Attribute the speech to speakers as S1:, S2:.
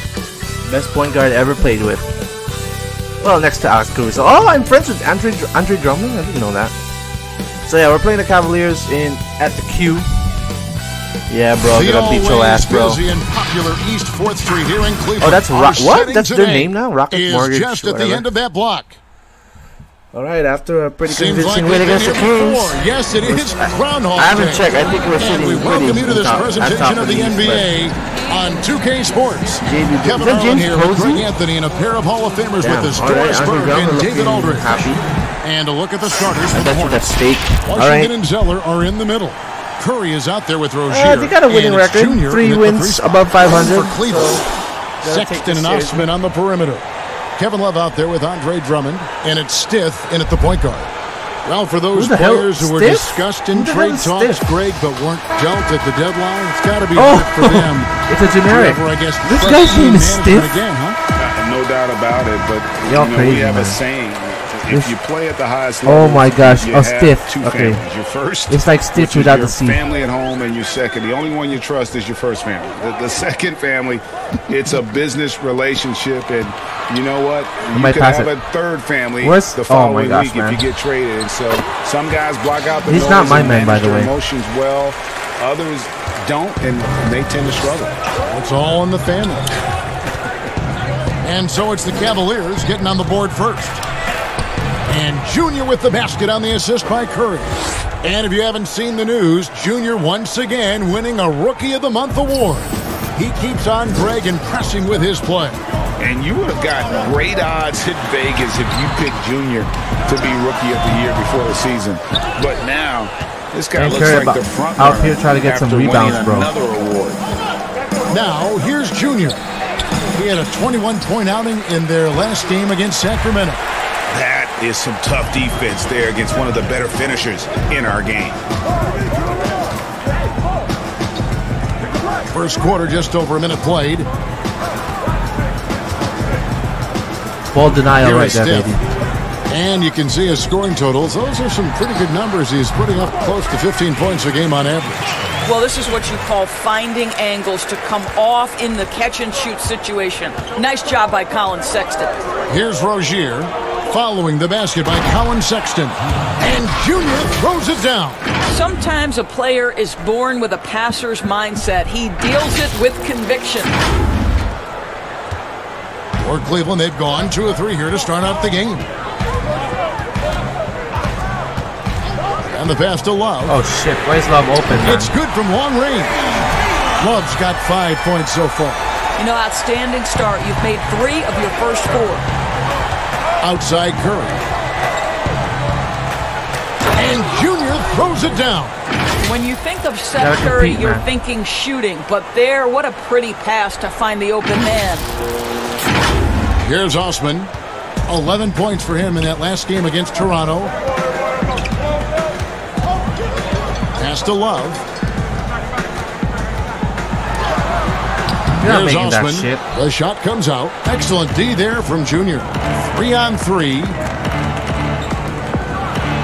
S1: Best point guard I ever played with. Well, next to Alex Caruso. Oh, I'm friends with Andre, Andre Drummond. I didn't know that. So yeah, we're playing the Cavaliers in at the Q. Yeah, bro,
S2: The
S1: gonna beat your ass, bro.
S2: East 4th Street here in Cleveland.
S1: Oh, that's Rock- what? That's their name now? Rocket Mortgage,
S2: just at the end of that block.
S1: All right, after a pretty
S2: Seems like
S1: convincing
S2: we've
S1: win against the Kings.
S2: before. Yes, it is Groundhog
S1: I haven't checked. I think we're
S2: And
S1: sitting
S2: we welcome you to this
S1: top- at
S2: presentation of the NBA on 2K Sports.
S1: JB
S2: Kevin
S1: is that
S2: Harlan
S1: James
S2: here with
S1: Posey?
S2: Greg Anthony and a pair of Hall of Famers
S1: Damn,
S2: with us,
S1: right,
S2: Doris Burke
S1: Drummond
S2: and David Aldridge.
S1: happy.
S2: And a look at the starters for the Hornets.
S1: All
S2: Washington
S1: right.
S2: and Zeller are in the middle. Curry is out there with Rozier.
S1: Uh, they got a winning record. Three
S2: in at the
S1: wins above 500.
S2: For Cleveland. Sexton and. Osman on the perimeter. Kevin Love out there with Andre Drummond, and it's Stith in at the point guard. Well, for those
S1: Who the hell-
S2: players who were
S1: Stith?
S2: discussed in
S1: Who the hell
S2: trade talks,
S1: Stith?
S2: Greg, but weren't dealt at the deadline, it's got to be
S1: Oh,
S2: hard for them.
S1: it's a generic.
S2: Whoever, I guess,
S1: This
S2: trusts
S1: guy's
S2: team
S1: name is
S2: management
S1: Stith?
S2: Again, huh?
S3: No doubt about it, but
S1: Y'all
S3: you know,
S1: crazy,
S3: we have
S1: man.
S3: a saying:
S1: This-
S3: if you play at the highest
S1: oh
S3: level, Oh
S1: my gosh.
S3: you
S1: Oh,
S3: have
S1: stiff.
S3: Two
S1: Okay.
S3: families. Your first,
S1: It's like Stitch
S3: which is
S1: without
S3: your
S1: the C.
S3: Family at home, and your second. The only one you trust is your first family. The, the second family, it's a business relationship, and you know what? You
S1: might
S3: could
S1: pass
S3: have
S1: it.
S3: a third family
S1: Where's-
S3: the
S1: oh my
S3: following
S1: gosh,
S3: week
S1: man.
S3: if you get traded. And so some guys block out the
S1: He's not my man, by the way.
S3: Emotions well. Others don't, and they tend to struggle.
S2: It's all in the family. And so it's the Cavaliers getting on the board first. And Junior with the basket on the assist by Curry. And if you haven't seen the news, Junior once again winning a Rookie of the Month award. He keeps on Greg impressing with his play.
S3: And you would have gotten great odds in Vegas if you picked Junior to be Rookie of the Year before the season. But now, this guy
S1: And
S3: looks
S1: Curry
S3: like
S1: about-
S3: the front
S1: out here trying to get some rebounds, bro.
S3: Another award.
S2: Now, here's Junior. He had a 21-point outing in their last game against Sacramento.
S3: That is some tough defense there against one of the better finishers in our game.
S2: First quarter, just over a minute played.
S1: Ball denial
S2: Here
S1: right there,
S2: Steph.
S1: baby.
S2: And you can see his scoring totals. Those are some pretty good numbers. He's putting up close to 15 points a game on average.
S4: Well, this is what you call finding angles to come off in the catch and shoot situation. Nice job by Collin Sexton.
S2: Here's Rozier following the basket by Collin Sexton. And Junior throws it down.
S4: Sometimes a player is born with a passer's mindset. He deals it with conviction.
S2: For Cleveland, they've gone 2 or 3 here to start out the game. And the pass to Love.
S1: Oh shit, where's Love open, man?
S2: It's good from long range. Love's got five points so far.
S4: You know, outstanding start. You've made three of your first four.
S2: Outside Curry. And Junior throws it down.
S4: When you think of Seth
S1: Gotta
S4: Curry,
S1: compete,
S4: you're
S1: man.
S4: thinking shooting. But there, what a pretty pass to find the open man.
S2: Here's Osman. 11 points for him in that last game against Toronto. Pass to Love. Here's
S1: making that
S2: Osman.
S1: shit.
S2: The shot comes out. Excellent D there from Junior. Three on three.